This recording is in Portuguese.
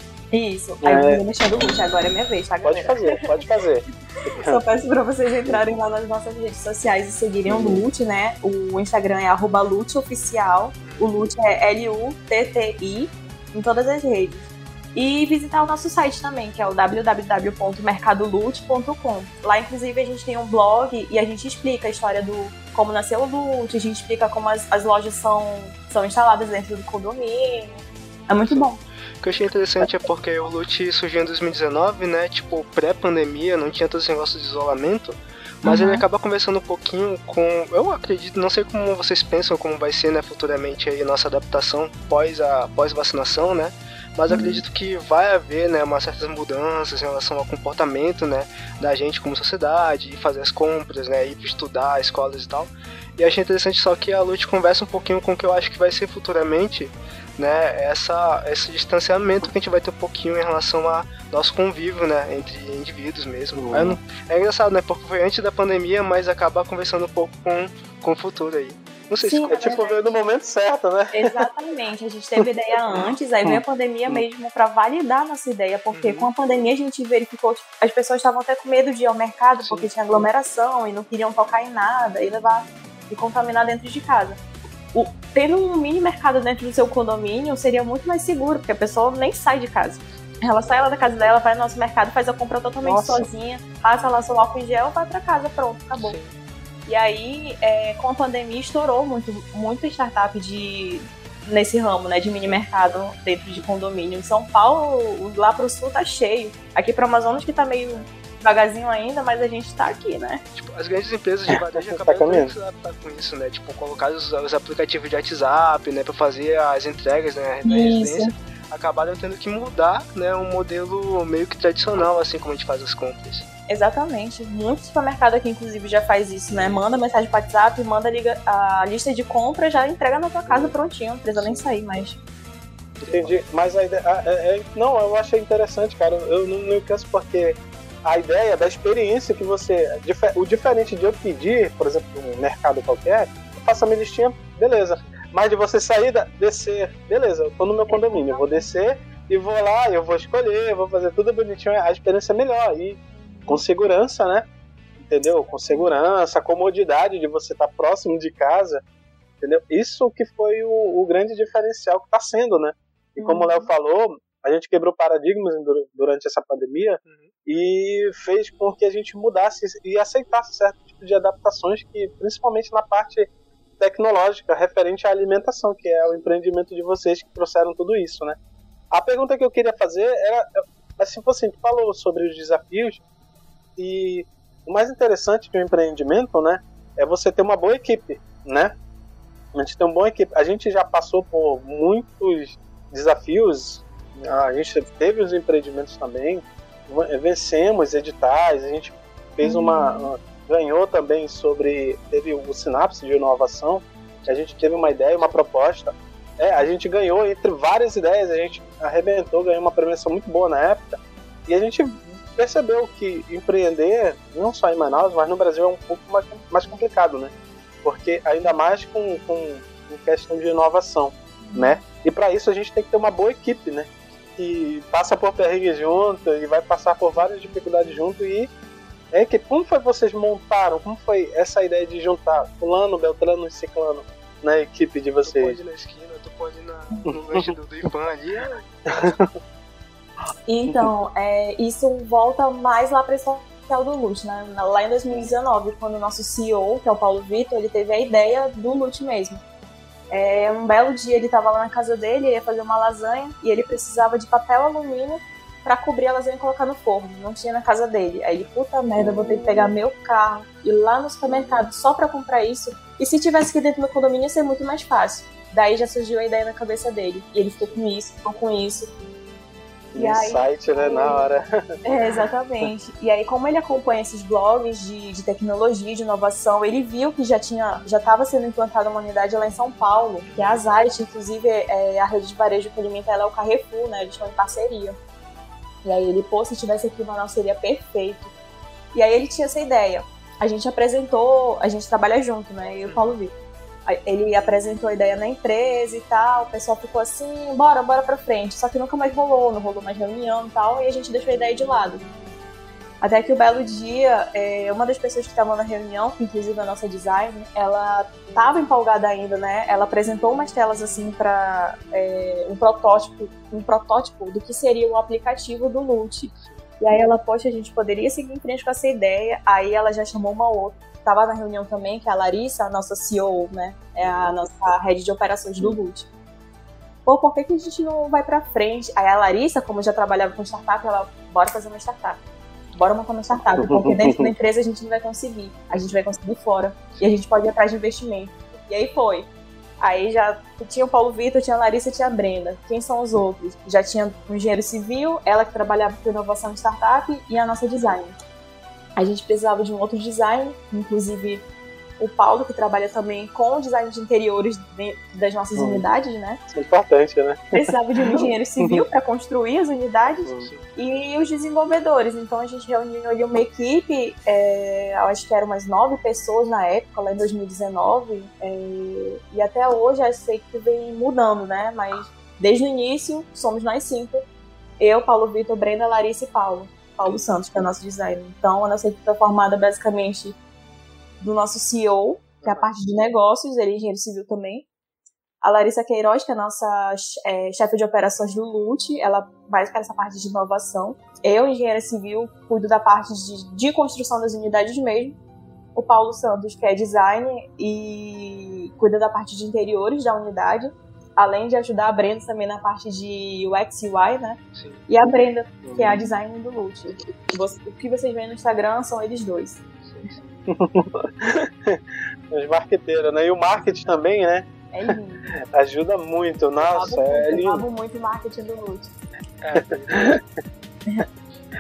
Isso. Aí é... eu mexendo o agora é minha vez, tá, galera? Pode fazer, pode fazer. Só peço pra vocês entrarem lá nas nossas redes sociais e seguirem o Lute, né? O Instagram é arroba LuteOficial. O Lute é L-U-T-T-I em todas as redes. E visitar o nosso site também, que é o www.mercadolute.com. Lá, inclusive, a gente tem um blog e a gente explica a história do como nasceu o Lute, a gente explica como as, as lojas são, são instaladas dentro do condomínio. É muito bom. O que eu achei interessante é porque o Lute surgiu em 2019, né? Tipo, pré-pandemia, não tinha todo esse negócio de isolamento. Mas uhum. ele acaba conversando um pouquinho com. Eu acredito, não sei como vocês pensam como vai ser, né, futuramente aí nossa adaptação pós a pós vacinação, né? Mas acredito que vai haver né, umas certas mudanças em relação ao comportamento né, da gente como sociedade, ir fazer as compras, né, ir estudar, escolas e tal. E achei interessante só que a Lute conversa um pouquinho com o que eu acho que vai ser futuramente né, essa, esse distanciamento que a gente vai ter um pouquinho em relação a nosso convívio, né, entre indivíduos mesmo. Uhum. É, é engraçado, né, porque foi antes da pandemia, mas acaba conversando um pouco com, com o futuro aí. Não sei Sim, se é tipo no momento certo, né? Exatamente. A gente teve ideia antes, aí veio a pandemia mesmo para validar a nossa ideia, porque uhum. com a pandemia a gente verificou que as pessoas estavam até com medo de ir ao mercado Sim. porque tinha aglomeração e não queriam tocar em nada e levar e contaminar dentro de casa. O, tendo um mini mercado dentro do seu condomínio seria muito mais seguro, porque a pessoa nem sai de casa. Ela sai lá da casa dela, vai no nosso mercado, faz a compra totalmente Nossa. sozinha, passa lá seu álcool em gel, vai para casa, pronto, acabou. Sim. E aí, é, com a pandemia, estourou muito, muito startup de, nesse ramo, né, de mini mercado dentro de condomínio. Em São Paulo, lá pro sul tá cheio. Aqui pro Amazonas que tá meio devagarzinho ainda, mas a gente tá aqui, né? Tipo, as grandes empresas de varejo tá acabaram se adaptar com isso, né? Tipo, colocar os, os, aplicativos de WhatsApp, né, pra fazer as entregas, né, na residência. Acabaram tendo que mudar, né, um modelo meio que tradicional, assim como a gente faz as compras. Exatamente. Muito supermercado aqui, inclusive, já faz isso, né? Manda mensagem pro WhatsApp, manda a lista de compra, já entrega na tua casa prontinho, não precisa nem sair mais. Entendi. Mas a ideia. É, é, não, eu achei interessante, cara. Eu não me canso porque a ideia da experiência que você. O diferente de eu pedir, por exemplo, um mercado qualquer, eu faço a minha listinha, beleza. Mas de você sair, da, descer, beleza, eu tô no meu condomínio, eu vou descer e vou lá, eu vou escolher, vou fazer tudo bonitinho, a experiência é melhor. E com segurança, né? Entendeu? Com segurança, comodidade de você estar tá próximo de casa, entendeu? Isso que foi o, o grande diferencial que está sendo, né? E como uhum. o Léo uhum. falou, a gente quebrou paradigmas durante essa pandemia uhum. e fez com que a gente mudasse e aceitasse certo tipo de adaptações que, principalmente na parte tecnológica referente à alimentação, que é o empreendimento de vocês que trouxeram tudo isso, né? A pergunta que eu queria fazer era, assim, você falou sobre os desafios, e o mais interessante de um empreendimento, né, é você ter uma boa equipe, né? A gente tem uma boa equipe. A gente já passou por muitos desafios. A gente teve os empreendimentos também, vencemos editais. A gente fez uma, uhum. Ganhou também sobre teve o sinapse de inovação. A gente teve uma ideia, uma proposta. É, a gente ganhou entre várias ideias. A gente arrebentou, ganhou uma premiação muito boa na época. E a gente percebeu que empreender, não só em Manaus, mas no Brasil é um pouco mais, mais complicado, né? Porque ainda mais com, com, com questão de inovação, né? E para isso a gente tem que ter uma boa equipe, né? Que passa por perrengues junto e vai passar por várias dificuldades junto e é que como foi vocês montaram? Como foi essa ideia de juntar fulano, beltrano e ciclano na equipe de Tu pode vocês? ir na esquina, tu pode ir na, no lanche do, do Ivan ali. é- Então, é, isso volta mais lá para esse papel do Lute, né? Lá em 2019, quando o nosso CEO, que é o Paulo Vitor, ele teve a ideia do Lute mesmo. É, um belo dia ele estava lá na casa dele, ia fazer uma lasanha e ele precisava de papel alumínio para cobrir a lasanha e colocar no forno. Não tinha na casa dele. Aí ele, puta merda, vou ter que pegar meu carro e ir lá no supermercado só para comprar isso. E se tivesse aqui dentro do condomínio ia ser muito mais fácil. Daí já surgiu a ideia na cabeça dele. E ele ficou com isso, ficou com isso. E aí- Insight, né? Na hora. É, exatamente. E aí, como ele acompanha esses blogs de, de tecnologia, de inovação, ele viu que já tinha, já estava sendo implantada uma unidade lá em São Paulo, que é a Zait, inclusive é, a rede de varejo que alimenta ela é o Carrefour, né? Eles estão em parceria. E aí ele, pô, se tivesse aqui em Manaus seria perfeito. E aí ele tinha essa ideia. A gente apresentou, a gente trabalha junto, né? E o Paulo Vitor. Ele apresentou a ideia na empresa e tal, o pessoal ficou assim, bora, bora pra frente. Só que nunca mais rolou, não rolou mais reunião e tal, e a gente deixou a ideia de lado. Até que o belo dia, é, uma das pessoas que estavam na reunião, inclusive é a nossa design, ela estava empolgada ainda, né? Ela apresentou umas telas assim para um protótipo, um protótipo do que seria o aplicativo do Lute. E aí ela, poxa, a gente poderia seguir em frente com essa ideia. Aí ela já chamou uma outra. Tava na reunião também, que é a Larissa, a nossa CEO, né? É a nossa rede de operações do Lute. Pô, por que, que a gente não vai pra frente? Aí a Larissa, como já trabalhava com startup, ela, bora fazer uma startup. Bora montar uma startup, porque dentro da empresa a gente não vai conseguir. A gente vai conseguir fora. E a gente pode ir atrás de investimento. E aí foi. Aí já tinha o Paulo Vitor, tinha a Larissa tinha a Brenda. Quem são os outros? Já tinha um engenheiro civil, ela que trabalhava com inovação em startup e a nossa designer. A gente precisava de um outro design, inclusive o Paulo, que trabalha também com o design de interiores das nossas Hum. unidades, né? Isso é importante, né? Precisava de um engenheiro civil para construir as unidades Sim. e os desenvolvedores. Então a gente reuniu ali uma equipe, é, acho que eram umas nove pessoas na época, lá em 2019, é, e até hoje essa equipe vem mudando, né? Mas desde o início somos nós cinco: eu, Paulo Vitor, Brenda, Larissa e Paulo. Paulo Santos, que é o nosso designer. Então a nossa equipe é formada basicamente do nosso CEO, que é a parte de negócios, ele é engenheiro civil também. A Larissa Queiroz, que é a nossa é, chefe de operações do LUT, ela vai para essa parte de inovação. Eu, engenheira civil, cuido da parte de, de construção das unidades mesmo. O Paulo Santos, que é design e cuida da parte de interiores da unidade, além de ajudar a Brenda também na parte de UX e UI, né? Sim. E a Brenda, que é a design do LUT. Você- O que vocês veem no Instagram são eles dois. Os marqueteiros, né? E o marketing também, né? É lindo. Ajuda muito. Nossa, eu é eu lindo. amo muito o marketing do LUT. É,